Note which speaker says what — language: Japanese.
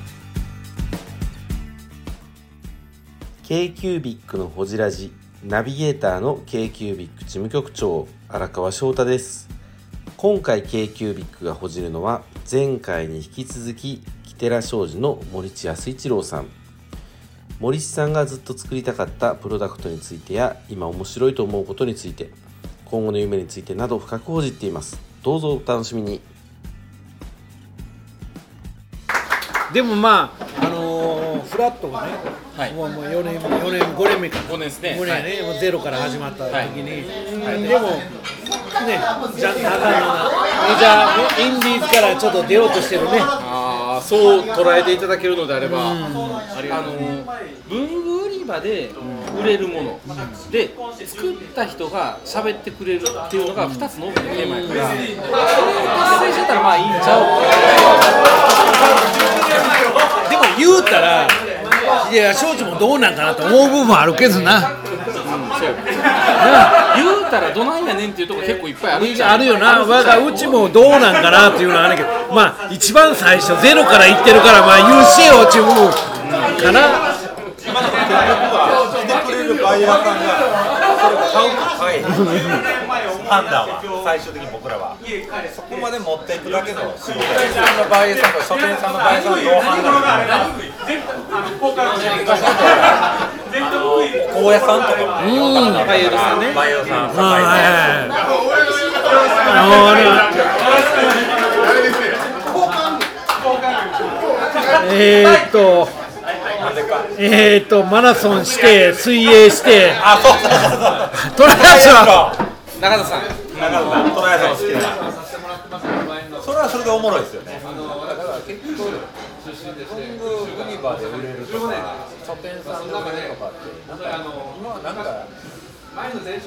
Speaker 1: k q b i c のほじラジナビゲーターの k q b i c 事務局長荒川翔太です今回 k q b i c がほじるのは前回に引き続きキテラ商事の森地康一郎さん森地さんがずっと作りたかったプロダクトについてや今面白いと思うことについて今後の夢についてなど深くほじっていますどうぞお楽しみに
Speaker 2: でもまあ、あのーフラットがね、
Speaker 3: はい
Speaker 2: もうもう4年、4年、5年目かな、
Speaker 3: 五年ですね
Speaker 2: 五年ね、もうゼロから始まった時に、でも、ね、じゃ長野な、メジャー、ねインディーズからちょっと出ようとしてるね、
Speaker 3: ああ、そう捉えていただけるのであれば、あの文具売り場で売れるもの、で作った人が喋ってくれるっていうのが二つの大きなテーマやから、それを達成してたらまあいいんちゃう。
Speaker 2: でも言うたら、いや、庄司もどうなんかなと思う部分もあるけどな、
Speaker 3: 言うたらどないやねんっていうとこ結構いっぱいあるんちゃう。
Speaker 2: あるよな、我がうちもどうなんかなっていうのはあるけど、まあ、一番最初、ゼロから言ってるから、まあ、言うしようちゅう部分かな。
Speaker 4: 来てくれるバイヤーさんがそれを買うか買えへんっていう判断は最終的に僕らはそこまで持っていくだけの仕事やそのバイヤーさんと書店さんのバイヤーさんのどう判断高野さんとか
Speaker 2: うん
Speaker 4: バイヤーさんねバイヤーさん
Speaker 2: ああ、はいはい。あのえーっと、えーっと、マラソンして、水泳して、
Speaker 4: あそうそうそうそう
Speaker 2: トライアスロン
Speaker 3: 中田さん。
Speaker 4: 中田さんトライアスロン好きなそれはそれでおもろいですよねだから結局文具売り場で売れるとか書店さんで売れるとかってなんか今はなんか